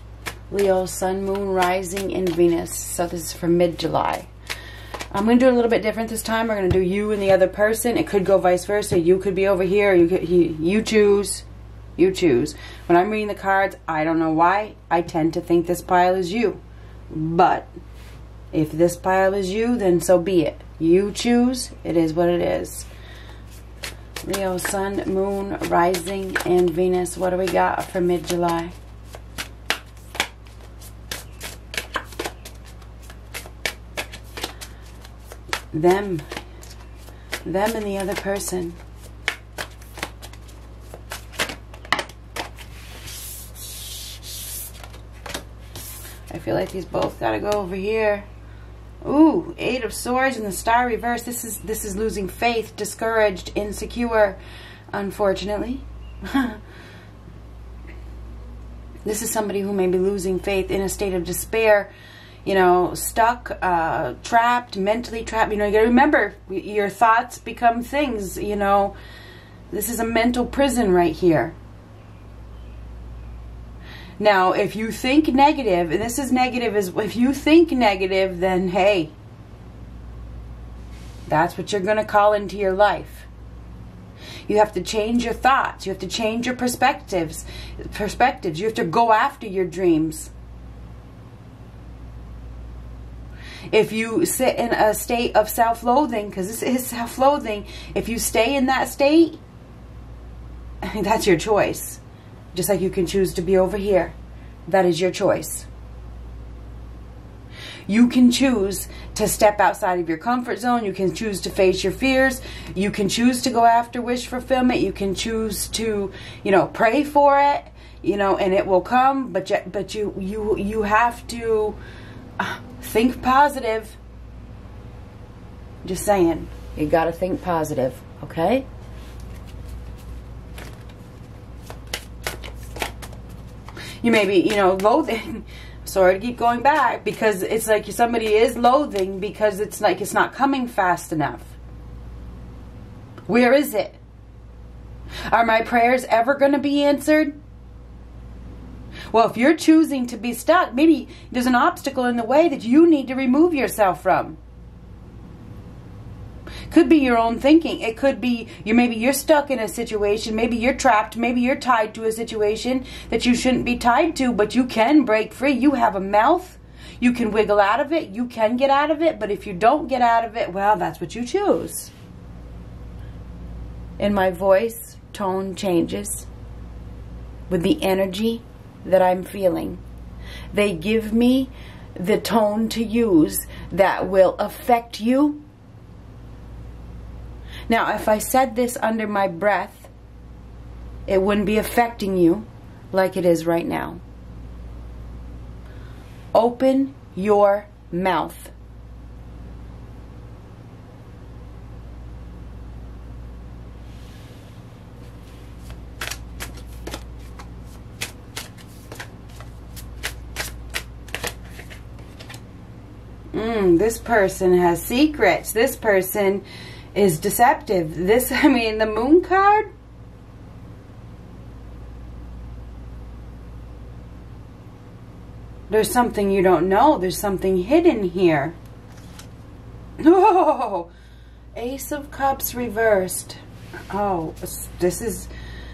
Leo, Sun, Moon, Rising, and Venus. So this is for mid-July. I'm going to do it a little bit different this time. We're going to do you and the other person. It could go vice versa. You could be over here. You, could, you, you choose. You choose. When I'm reading the cards, I don't know why. I tend to think this pile is you. But if this pile is you, then so be it. You choose. It is what it is. Leo, Sun, Moon, Rising, and Venus. What do we got for mid-July? Them. Them and the other person. I feel like these both got to go over here. Ooh, Eight of Swords and the Star reverse. This is this is losing faith, discouraged, insecure, unfortunately. this is somebody who may be losing faith in a state of despair, you know, stuck, uh, trapped, mentally trapped. You know, you got to remember, your thoughts become things, you know. This is a mental prison right here. Now, if you think negative, and this is negative, is if you think negative, then hey, that's what you're going to call into your life. You have to change your thoughts. You have to change your perspectives. Perspectives. You have to go after your dreams. If you sit in a state of self-loathing, because this is self-loathing, if you stay in that state, that's your choice. Just like you can choose to be over here. That is your choice. You can choose to step outside of your comfort zone. You can choose to face your fears. You can choose to go after wish fulfillment. You can choose to, you know, pray for it, you know, and it will come. But you, but you you you have to uh, think positive. Just saying, you got to think positive, okay? You may be, you know, loathing. Sorry to keep going back because it's like somebody is loathing because it's like it's not coming fast enough. Where is it? Are my prayers ever going to be answered? Well, if you're choosing to be stuck, maybe there's an obstacle in the way that you need to remove yourself from. Could be your own thinking. It could be you maybe you're stuck in a situation, maybe you're trapped, maybe you're tied to a situation that you shouldn't be tied to, but you can break free. You have a mouth. You can wiggle out of it. You can get out of it, but if you don't get out of it, well, that's what you choose. And my voice tone changes with the energy that I'm feeling. They give me the tone to use that will affect you now, if I said this under my breath, it wouldn't be affecting you like it is right now. Open your mouth. Mm, this person has secrets. This person is deceptive. This, I mean, the moon card. There's something you don't know. There's something hidden here. Oh, Ace of Cups reversed. Oh, this is,